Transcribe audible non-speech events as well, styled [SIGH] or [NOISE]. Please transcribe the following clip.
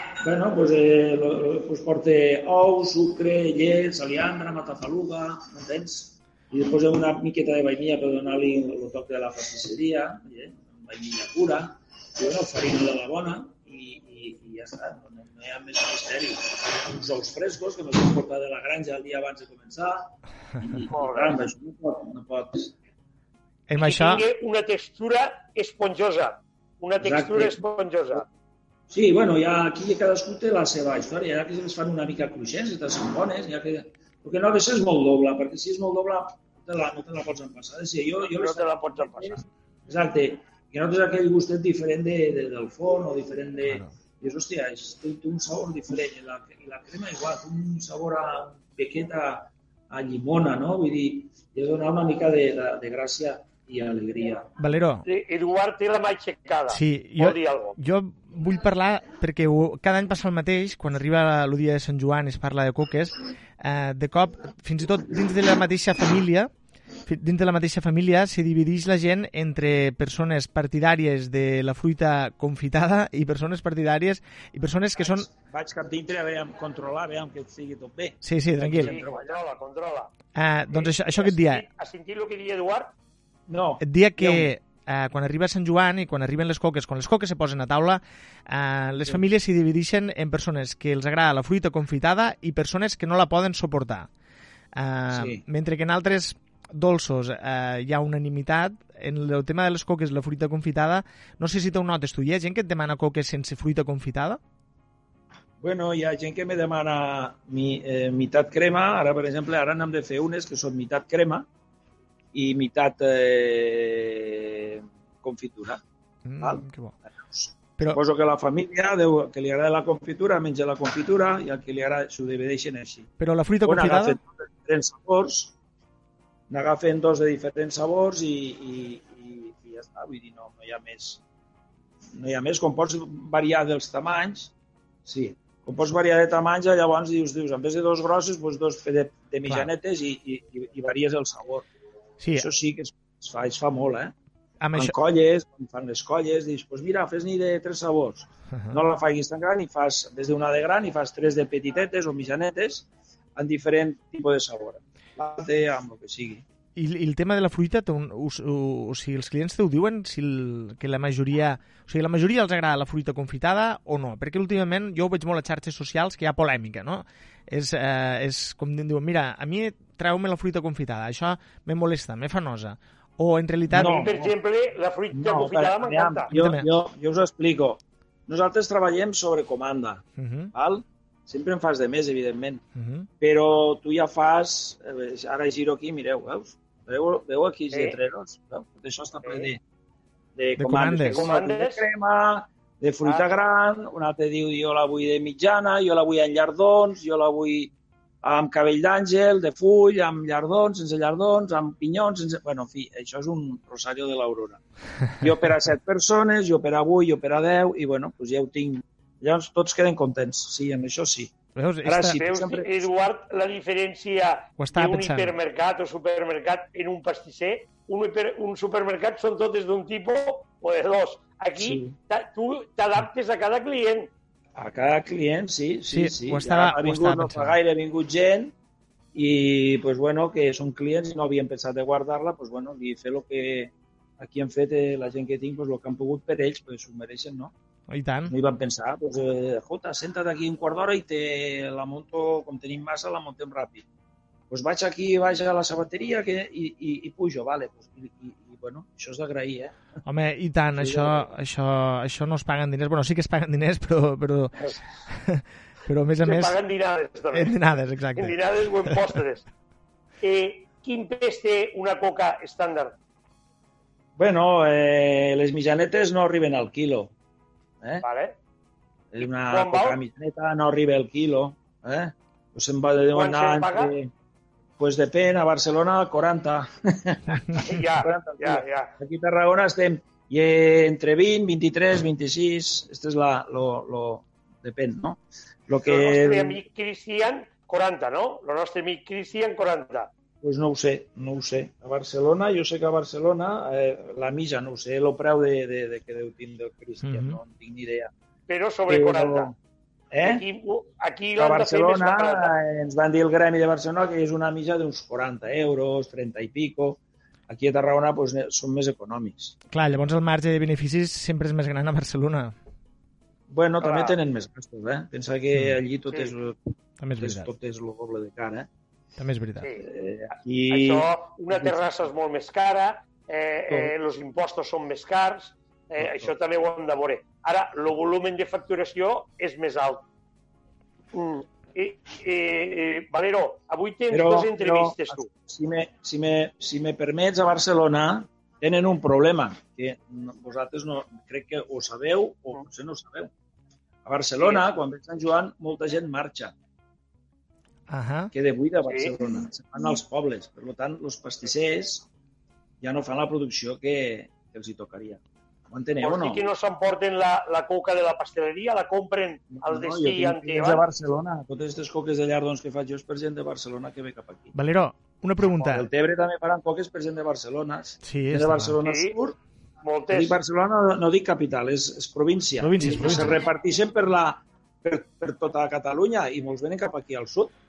Bueno, pues, eh, pues porta ou, sucre, llet, saliandra, matafaluga, m'entens? I després una miqueta de vainilla per donar-li el toc de la pastisseria, eh? Vainilla pura, i bueno, farina de la bona, i, i, i ja està, no, no, no hi ha més misteri. Uns ous frescos que me'ls portat de la granja el dia abans de començar, i, i això no pot, no pot, Amb que això, tingui una textura esponjosa. Una textura Exacte. esponjosa. Sí, bueno, ja aquí cadascú té la seva història. Hi ha que es fan una mica cruixents, altres són bones. Hi ha que... El que no ha de ser és molt doble, perquè si és molt doble no te la, no te la pots empassar. És dir, jo, jo No te la pots empassar. Exacte. Que no tens aquell gustet diferent de, de, del forn o diferent de... Claro. Dius, hòstia, és, té, té un sabor diferent. I la, I la crema igual, té un sabor a un pequet a, llimona, no? Vull dir, li ha de donar una mica de, de, de gràcia i alegria. Valero, Eduard té la mà aixecada. Sí, jo- Vol dir alguna cosa. jo vull parlar, perquè ho, cada any passa el mateix, quan arriba el dia de Sant Joan es parla de coques, eh, de cop, fins i tot dins de la mateixa família, dins de la mateixa família se divideix la gent entre persones partidàries de la fruita confitada i persones partidàries i persones que són... Vaig cap dintre a veure, controlar, a veure que estigui tot bé. Sí, sí, tranquil. Sí, controla, controla. Eh, doncs això, això que et dia, Has sentit el que diu Eduard? No, et dia que eh, quan arriba Sant Joan i quan arriben les coques, quan les coques se posen a taula, eh, les famílies s'hi divideixen en persones que els agrada la fruita confitada i persones que no la poden suportar. Eh, Sí. Mentre que en altres dolços eh, hi ha unanimitat, en el tema de les coques, la fruita confitada, no sé si t'ho notes tu, hi ha gent que et demana coques sense fruita confitada? Bueno, hi ha gent que me demana mi, eh, mitat crema. Ara, per exemple, ara n'hem de fer unes que són mitat crema i mitat eh, confitura. Mm, Val. que bo. Però, Suposo que la família, deu, que li agrada la confitura, menja la confitura i el que li agrada s'ho divideixen així. però la fruita Bueno, confitada... agafen diferents sabors, n'agafen dos de diferents sabors i, i, i, i ja està. Vull dir, no, no hi ha més. No hi ha més. Com pots variar dels tamanys, sí. Com pots variar de tamanys, llavors dius, dius en vez de dos grossos, doncs dos de, de mitjanetes i, i, i, i varies el sabor. Sí, Això sí que es, es, fa, es fa molt, eh? amb Fan això... colles, quan fan les colles, dius, doncs mira, fes-n'hi de tres sabors. Uh -huh. No la facis tan gran i fas, en vez d'una de gran, i fas tres de petitetes o mitjanetes en diferent tipus de sabor. Amb el que sigui. I, I el tema de la fruita, un, us, o, o sigui, els clients t'ho diuen si el, que la majoria... O sigui, la majoria els agrada la fruita confitada o no? Perquè últimament jo ho veig molt a xarxes socials que hi ha polèmica, no? És, eh, és com diuen, mira, a mi treu-me la fruita confitada, això me molesta, me fa nosa. O en realitat... No. Per exemple, la fruita confitada aviam, m'encanta. Jo, jo, jo us ho explico. Nosaltres treballem sobre comanda, Uh -huh, val? Sempre en fas de més, evidentment. uh -huh. Però tu ja fas... eh, Ara giro aquí, mireu, veus? Veu, veu aquí els Sí. lletreros? Veu? Tot això està ple Sí. de, de, De comandes. comandes. De comandes de crema, de fruita Ah. gran, un altre diu jo la vull de mitjana, jo la vull en llardons, jo la vull amb cabell d'àngel, de full, amb llardons, sense llardons, amb pinyons, sense... Bueno, en fi, això és un rosario de l'aurora. Jo per a set persones, jo per a vuit, jo per a deu, i bueno, doncs ja ho tinc. Llavors tots queden contents, sí, en això sí. Veus? Ara Esta... sí. Veus, sempre- Eduard, la diferència Ho d'un hipermercat o supermercat en un pastisser? Un, hiper, un supermercat són totes d'un tipus o de dos. Aquí Sí. tu t'adaptes a cada client. A cada client, sí, sí, Sí, sí. ho estava- ja ha ho vingut, estava no fa gaire ha vingut gent i, pues, bueno, que són clients i no havien pensat de guardar-la, pues, bueno, i fer el que aquí han fet eh, la gent que tinc, pues, el que han pogut per ells, pues, s'ho mereixen, no? I tant. No hi van pensar, pues, eh, jota, senta't aquí un quart d'hora i te la monto, com tenim massa, la montem ràpid. Pues vaig aquí, vaig a la sabateria que, i, i, i pujo, vale. Pues, i, i, i, bueno, això és d'agrair, eh? Home, i tant, Sí, això, això, això no es paguen diners. Bueno, sí que es paguen diners, però, però, [LAUGHS] però a més a Se més... paguen dinades, també. En dinades, En exacte. dinades o en postres. [LAUGHS] Eh, quin pes té una coca estàndard? Bueno, eh, les mitjanetes no arriben al quilo. Eh? Vale? És una mitjaneta, no arriba al quilo. Eh? Pues se'n va de Quan entre... Pues depèn, a Barcelona 40. Ja, [LAUGHS] 40 ja, ja. Aquí a Tarragona estem i entre 20, 23, 26, este és la, lo, lo, depèn, no? Lo El que, nostre amic Cristian, 40, no? El nostre amic Cristian, 40. Pues no ho sé, no ho sé. A Barcelona, jo sé que a Barcelona, eh, la mitja no ho sé, el preu de, de, de que deu tindre el Cristian, Mhm. no en tinc ni idea. Però sobre Però- 40. Eh? Aquí, aquí A de Barcelona eh, ens van dir el gremi de Barcelona que és una mitja d'uns 40 euros, 30 i pico. Aquí a Tarragona pues, ne- són més econòmics. Clar, llavors el marge de beneficis sempre és més gran a Barcelona. Bueno, Clar. també tenen més gastos, eh? Pensa que Mm. allí tot, Sí. és, També és és, veritat. tot és el doble de cara. Eh? També és veritat. Sí. Eh, aquí... Això, una terrassa és molt més cara, eh, eh, els impostos són més cars, eh, Tot, això també ho hem de veure. Ara, el volum de facturació és més alt. Mm. I, i, i, Valero, avui tens Però- dues entrevistes, però- tu. si me, si, me, si me permets, a Barcelona tenen un problema que vosaltres no, crec que ho sabeu o potser no ho sabeu. A Barcelona, Sí. quan ve Sant Joan, molta gent marxa, Ahà. queda buida a Sí. Barcelona, se van als pobles. Per tant, els pastissers ja no fan la producció que, que els hi tocaria. Ho enteneu o Vols no? que no s'emporten la, la coca de la pasteleria, la compren al jo destí clients de van? Barcelona. Totes aquestes coques de llardons que faig jo és per gent de Barcelona que ve cap aquí. Valero, una pregunta. El Tebre també faran coques per gent de Barcelona. Sí, de. Barcelona Sí. Sur Moltes. Dic Barcelona, no, no dic capital, és, és província. Província, és província. Se reparteixen per, la, per, per tota Catalunya i molts venen cap aquí al sud.